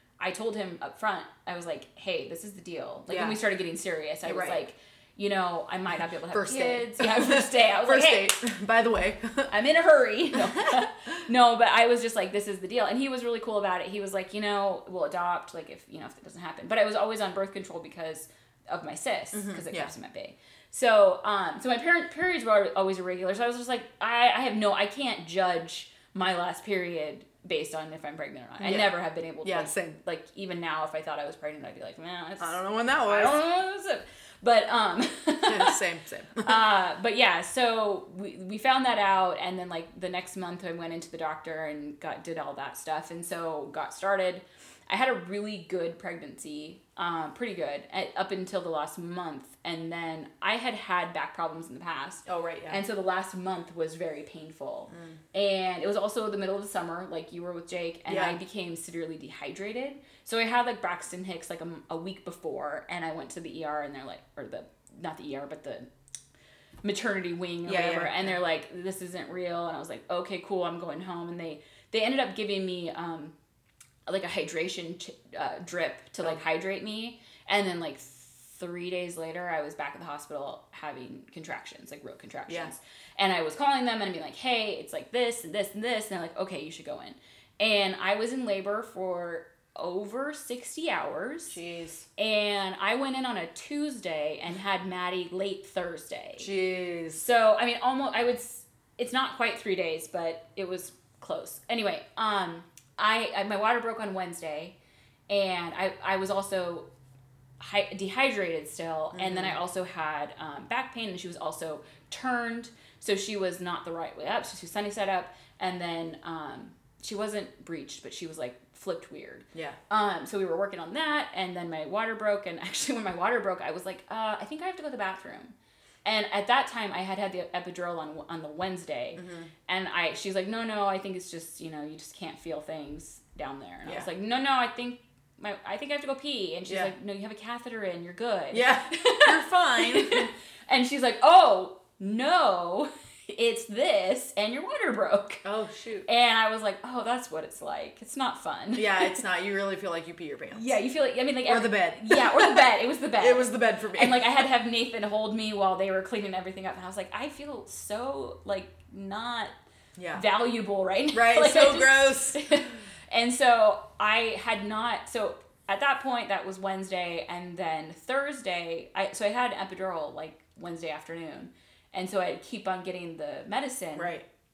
I told him up front, I was like, hey, this is the deal. Like Yeah. when we started getting serious, I was Right. like, you know, I might not be able to have First date. kids. Yeah, first day. I was First like, hey, date, by the way. I'm in a hurry. No. no, but I was just like, this is the deal. And he was really cool about it. He was like, you know, we'll adopt, like, if, you know, if it doesn't happen. But I was always on birth control because of my cysts, because it yeah. keeps them at bay. So, um, so my parent periods were always irregular. So I was just like, I, I have no, I can't judge my last period based on if I'm pregnant or not. I Yeah. never have been able to. Yeah, like, same. Like even now, if I thought I was pregnant, I'd be like, man, I don't know when that I don't know was. But um, same, same. uh, but yeah, so we, we found that out, and then like the next month, I went into the doctor and got did all that stuff, and so got started. I had a really good pregnancy, um, pretty good, at, up until the last month, and then I had had back problems in the past. Oh right, yeah. And so the last month was very painful. And it was also the middle of the summer, like you were with Jake, and Yeah. I became severely dehydrated. So I had like Braxton Hicks like a, a week before, and I went to the ER, and they're like, or the, not the ER, but the maternity wing or Yeah, whatever. yeah. And they're like, this isn't real. And I was like, okay, cool, I'm going home. And they, they ended up giving me, um, like a hydration ch- uh, drip to like Oh. hydrate me. And then like three days later, I was back at the hospital having contractions, like real contractions. Yeah. And I was calling them and being like, hey, it's like this and this and this. And they're like, okay, you should go in. And I was in labor for over 60 hours. Jeez. And I went in on a Tuesday and had Maddie late Thursday. Jeez. So I mean, almost I would. It's not quite three days, but it was close. Anyway, um, I, I my water broke on Wednesday, and I I was also hy- dehydrated still, and then I also had um, back pain, and she was also turned, so she was not the right way up. She was sunny side up, and then um, she wasn't breached, but she was like flipped weird. Yeah. Um, so we were working on that, and then my water broke. And actually, when my water broke, I was like, uh, I think I have to go to the bathroom. And at that time, I had had the epidural on on the Wednesday, and I she's like, no, no, I think it's just you know you just can't feel things down there. And I was like, no, no, I think my I think I have to go pee. And she's Yeah. like, no, you have a catheter in, you're good. Yeah. You're fine. and she's like, oh no, it's this, and your water broke. oh shoot. And I was like, oh, that's what it's like. It's not fun. Yeah, it's not. You really feel like you pee your pants. Yeah, you feel like I mean like Or every- the bed. Yeah, or the bed. It was the bed. It was the bed for me. and like I had to have Nathan hold me while they were cleaning everything up, and I was like, I feel so like not yeah. valuable right now. Right. Like, so just- gross. and so I had not. So at that point, that was Wednesday, and then Thursday, I so I had an epidural like Wednesday afternoon, and so I'd keep on getting the medicine. Right.